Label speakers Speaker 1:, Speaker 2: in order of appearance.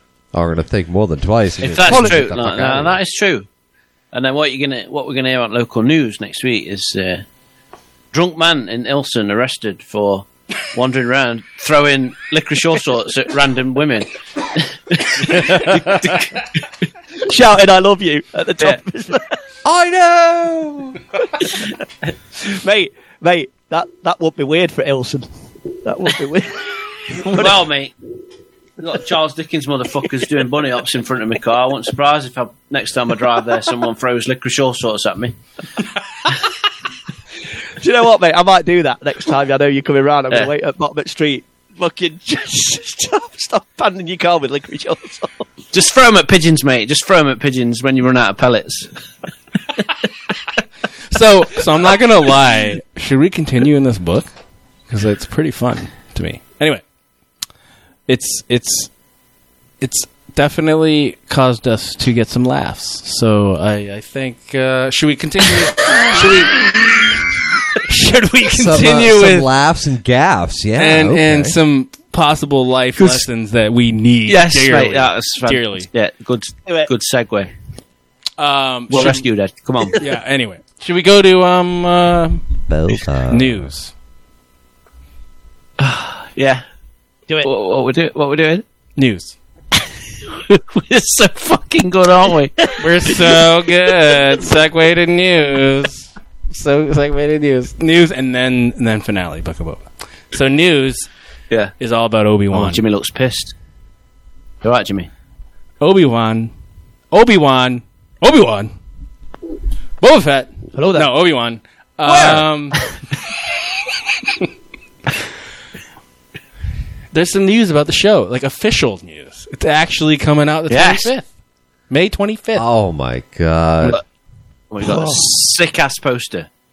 Speaker 1: Oh, gonna think more than twice.
Speaker 2: If that's
Speaker 1: Get the
Speaker 2: true,
Speaker 1: fuck
Speaker 2: no,
Speaker 1: out
Speaker 2: no,
Speaker 1: of here.
Speaker 2: that is true. And then what you're gonna what we're gonna hear on local news next week is uh, drunk man in Ilson arrested for wandering around throwing licorice all sorts at random women.
Speaker 3: shouting "I love you" at the top. of his
Speaker 1: I know.
Speaker 3: mate, mate, that that would be weird for Ilson. That would be weird.
Speaker 2: well, mate, I've got Charles Dickens motherfuckers doing bunny hops in front of my car. I won't surprise if I, next time I drive there, someone throws licorice all sorts at me.
Speaker 3: Do you know what, mate? I might do that next time. I know you're coming round. I'm
Speaker 2: Yeah.
Speaker 3: gonna wait at Bottomett Street. Fucking just stop, stop banding your car with licorice on top.
Speaker 2: Just throw them at pigeons, mate. Just throw them at pigeons when you run out of pellets.
Speaker 4: So, so I'm not gonna lie. Should we continue in this book? Because it's pretty fun to me. Anyway, it's it's it's definitely caused us to get some laughs. So I, I think uh, should we continue? should we? Should we
Speaker 1: Some, uh,
Speaker 4: continue
Speaker 1: some
Speaker 4: with
Speaker 1: laughs and gaffs, yeah,
Speaker 4: and
Speaker 1: okay.
Speaker 4: and some possible life lessons that we need?
Speaker 2: Yes,
Speaker 4: dearly.
Speaker 2: mate. That's fan-
Speaker 4: Dearly.
Speaker 2: Yeah, good,
Speaker 3: Do it.
Speaker 2: good segue.
Speaker 4: Um,
Speaker 2: We'll
Speaker 4: should-
Speaker 2: rescue Ed. Come on.
Speaker 4: yeah. Anyway, should we go to um uh,
Speaker 1: Boba.
Speaker 4: news?
Speaker 2: yeah.
Speaker 3: Do it.
Speaker 2: What, what we're doing? What we're doing?
Speaker 4: News.
Speaker 2: we're so fucking good, aren't we?
Speaker 4: We're so good. Segue to news. So segue to news. News and then and then finale, Book of Boba. So news
Speaker 2: yeah.
Speaker 4: is all about Obi
Speaker 2: Oh,
Speaker 4: Wan.
Speaker 2: Jimmy looks pissed. You all right, Jimmy?
Speaker 4: Obi Wan. Obi Wan. Obi Wan. Boba Fett.
Speaker 3: Hello there.
Speaker 4: No, Obi Wan. Um, there's some news about the show, like official news. It's actually coming out the
Speaker 2: Yes.
Speaker 4: 25th, May 25th.
Speaker 1: Oh my god!
Speaker 2: We've Oh, got a sick ass poster.